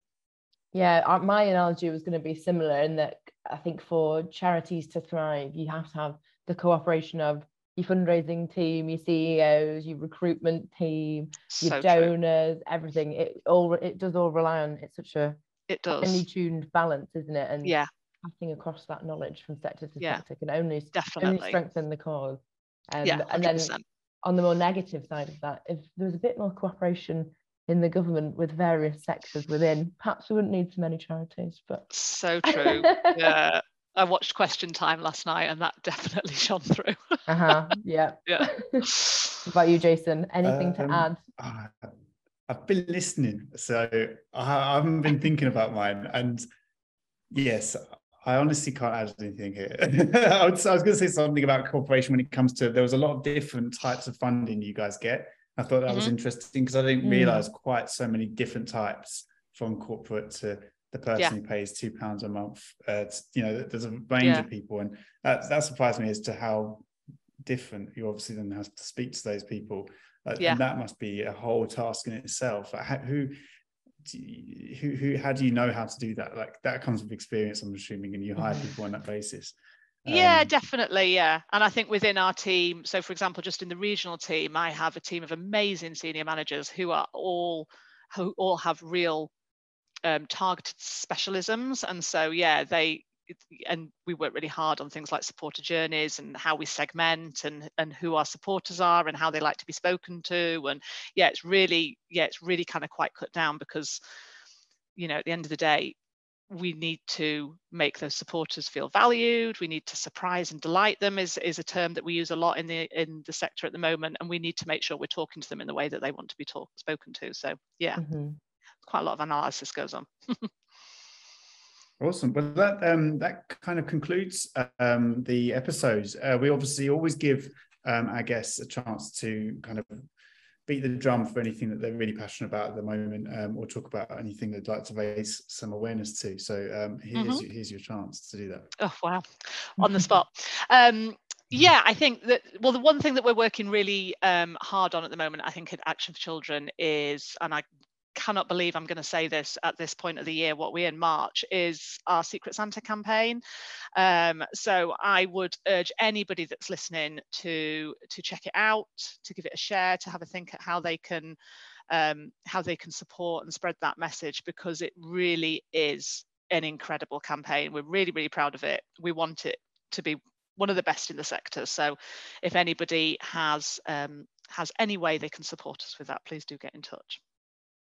Yeah, uh, my analogy was going to be similar in that I think for charities to thrive, you have to have the cooperation of your fundraising team, your CEOs, your recruitment team, your so donors, true. everything. It all it does all rely on it's such a it does finely tuned balance, isn't it? And yeah, passing across that knowledge from sector to yeah. sector can only definitely only strengthen the cause. Um, yeah, 100%. and then on the more negative side of that, if there was a bit more cooperation in the government with various sectors within, perhaps we wouldn't need so many charities. But so true. yeah. I watched Question Time last night and that definitely shone through. uh-huh. Yeah. Yeah. what about you, Jason? Anything um, to add? Uh, I've been listening, so I haven't been thinking about mine. And yes, I honestly can't add anything here. I, was, I was going to say something about cooperation when it comes to there was a lot of different types of funding you guys get. I thought that mm-hmm. was interesting because I didn't mm. realize quite so many different types from corporate to the person yeah. who pays two pounds a month. Uh, you know, there's a range yeah. of people, and that, that surprised me as to how different you obviously then have to speak to those people. Uh, yeah. And that must be a whole task in itself. How, who you, who, who how do you know how to do that like that comes with experience i'm assuming and you hire mm-hmm. people on that basis yeah um, definitely yeah. And i think within our team so for example just in the regional team i have a team of amazing senior managers who are all who all have real um, targeted specialisms. And so yeah they and we work really hard on things like supporter journeys and how we segment and and who our supporters are and how they like to be spoken to. And yeah it's really yeah it's really kind of quite cut down because you know at the end of the day we need to make those supporters feel valued we need to surprise and delight them is, is a term that we use a lot in the in the sector at the moment and we need to make sure we're talking to them in the way that they want to be talk, spoken to so yeah mm-hmm. quite a lot of analysis goes on Awesome. Well, that um, that kind of concludes um, the episodes. Uh, we obviously always give um, our guests a chance to kind of beat the drum for anything that they're really passionate about at the moment, um, or talk about anything they'd like to raise some awareness to. So um, here's mm-hmm. here's your chance to do that. Oh wow, on the spot. Um, yeah, I think that well, the one thing that we're working really um, hard on at the moment, I think, at Action for Children is, and I cannot believe I'm going to say this at this point of the year, what we're in March, is our Secret Santa campaign. Um, so I would urge anybody that's listening to to check it out, to give it a share, to have a think at how they can um, how they can support and spread that message because it really is an incredible campaign. We're really really proud of it. We want it to be one of the best in the sector. So if anybody has um, has any way they can support us with that, please do get in touch.